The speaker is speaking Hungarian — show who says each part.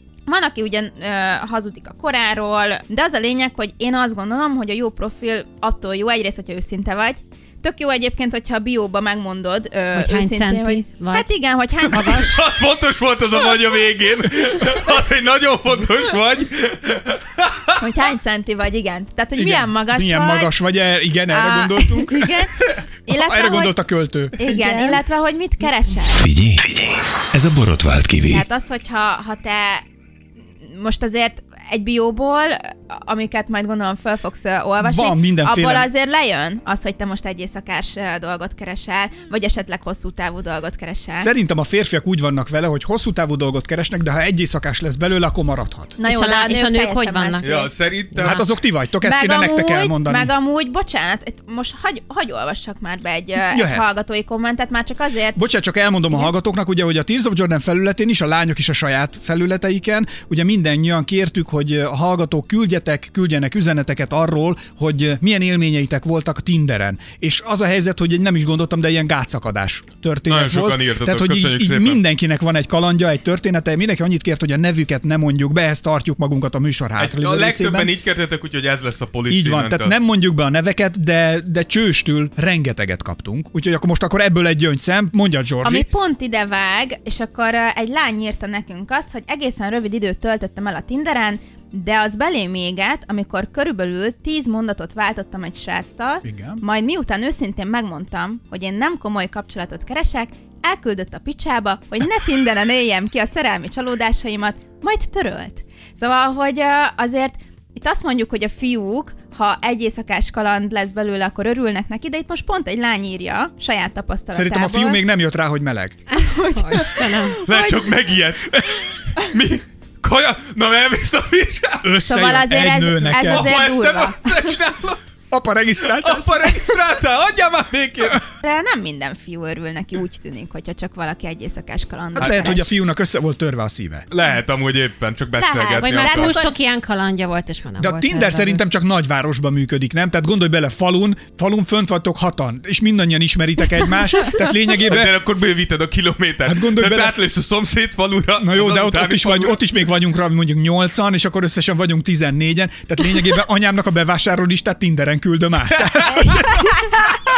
Speaker 1: Van, aki ugyan ö, hazudik a koráról, de az a lényeg, hogy én azt gondolom, hogy a jó profil attól jó, egyrészt, hogyha őszinte vagy, Tök jó egyébként, hogyha a bióba megmondod ö,
Speaker 2: Hogy hány
Speaker 1: őszintén,
Speaker 2: centi
Speaker 1: hogy...
Speaker 2: vagy?
Speaker 1: Hát igen, hogy hány magas.
Speaker 3: Az fontos volt az a vagy a végén. Az egy nagyon fontos vagy.
Speaker 1: hogy hány centi vagy, igen. Tehát, hogy
Speaker 4: Igen.
Speaker 1: milyen magas
Speaker 4: Milyen
Speaker 1: vagy.
Speaker 4: magas vagy? E, igen, erre
Speaker 1: Á,
Speaker 4: gondoltunk.
Speaker 1: Igen. Illetve,
Speaker 4: erre
Speaker 1: hogy,
Speaker 4: gondolt a költő.
Speaker 1: igen, igen, illetve, hogy mit keresel.
Speaker 5: Figyelj! Ez a borotvált kivé.
Speaker 1: Tehát az, hogyha ha te most azért egy bióból amiket majd gondolom fel fogsz ö, olvasni,
Speaker 4: Van mindenféle-
Speaker 1: abból azért lejön az, hogy te most egy éjszakás ö, dolgot keresel, vagy esetleg hosszú távú dolgot keresel.
Speaker 4: Szerintem a férfiak úgy vannak vele, hogy hosszú távú dolgot keresnek, de ha egy éjszakás lesz belőle, akkor maradhat.
Speaker 1: Na
Speaker 2: És
Speaker 1: jó,
Speaker 2: a
Speaker 1: de
Speaker 2: lá- és a nők
Speaker 1: teljesen
Speaker 2: hogy vannak?
Speaker 1: másképp.
Speaker 3: Ja, szerintem...
Speaker 4: Hát azok ti vagytok, ezt kéne nektek elmondani.
Speaker 1: meg amúgy, bocsánat, itt most hagy, hagy olvassak már be egy ö,
Speaker 4: Jöhet.
Speaker 1: hallgatói kommentet, már csak azért,
Speaker 4: Bocsánat, csak elmondom a hallgatóknak, ugye, hogy a Tears of Jordan felületén is, a lányok is a saját felületeiken, ugye mindannyian kértük, hogy a hallgatók küldjetek, küldjenek üzeneteket arról, hogy milyen élményeitek voltak Tinderen. És az a helyzet, hogy nem is gondoltam, de ilyen gátszakadás történet
Speaker 3: Nagyon
Speaker 4: volt.
Speaker 3: sokan írtatok,
Speaker 4: Tehát, hogy így,
Speaker 3: köszönjük
Speaker 4: így
Speaker 3: szépen.
Speaker 4: mindenkinek van egy kalandja, egy története, mindenki annyit kért, hogy a nevüket nem mondjuk be, ezt tartjuk magunkat a műsor
Speaker 3: Egy,
Speaker 4: hátra.
Speaker 3: a legtöbben így kértetek, úgyhogy ez lesz a policy.
Speaker 4: Így van, tehát nem mondjuk be a neveket, de, de csőstül rengeteget kaptunk. Úgyhogy akkor most akkor ebből egy gyöngyszem, mondja Georgi.
Speaker 1: ami pont ide vág, és akkor ö, egy lány írta nekünk azt, hogy egészen rövid időt töltöttem el a Tinderen, de az belém égett, amikor körülbelül 10 mondatot váltottam egy sráccal,
Speaker 4: Igen.
Speaker 1: majd miután őszintén megmondtam, hogy én nem komoly kapcsolatot keresek, elküldött a picsába, hogy ne Tinderen éljem ki a szerelmi csalódásaimat, majd törölt. Szóval, hogy ö, azért itt azt mondjuk, hogy a fiúk, ha egy éjszakás kaland lesz belőle, akkor örülnek neki, de itt most pont egy lány írja saját tapasztalatából.
Speaker 4: Szerintem a fiú még nem jött rá, hogy meleg.
Speaker 1: Hát
Speaker 2: Ó, Istenem.
Speaker 3: Le csak megijedt. Mi? Kaja? Na, elmész a vizsgálat?
Speaker 4: Összejön
Speaker 1: Szóval azért
Speaker 4: egy
Speaker 1: ez-
Speaker 4: nő
Speaker 1: ez
Speaker 4: neked.
Speaker 1: azért-
Speaker 3: Apa, ezt nem
Speaker 1: durva.
Speaker 3: azt csinálom.
Speaker 4: Apa regisztrálta. Hát
Speaker 3: Apa, regisztráltál? Adjál már békén.
Speaker 1: De nem minden fiú örül neki, úgy tűnik, hogyha csak valaki egy éjszakás kalandot
Speaker 4: Hát lehet,
Speaker 1: keres.
Speaker 4: hogy a fiúnak össze volt törve a szíve.
Speaker 3: Lehet amúgy éppen, csak beszélgetni
Speaker 2: Vagy már
Speaker 3: akar.
Speaker 2: túl
Speaker 1: akkor-
Speaker 2: sok ilyen kalandja volt, és már nem
Speaker 4: De a
Speaker 2: volt
Speaker 4: Tinder
Speaker 2: öröm.
Speaker 4: szerintem csak nagyvárosban működik, nem? Tehát gondolj bele, falun, falun fönt vagytok hatan, és mindannyian ismeritek egymást, tehát
Speaker 3: De
Speaker 4: lényegében...
Speaker 3: akkor bővíted a kilométert.
Speaker 4: Hát gondolj
Speaker 3: de
Speaker 4: bele-
Speaker 3: te átlépsz a szomszéd falura.
Speaker 4: Na jó,
Speaker 3: az
Speaker 4: de ott,
Speaker 3: utáni
Speaker 4: ott, is vagy,
Speaker 3: falura.
Speaker 4: ott is még vagyunk rá, mondjuk 8-an, és akkor összesen vagyunk 14-en, tehát lényegében anyámnak a bevásárló listát Tinderen küldöm át.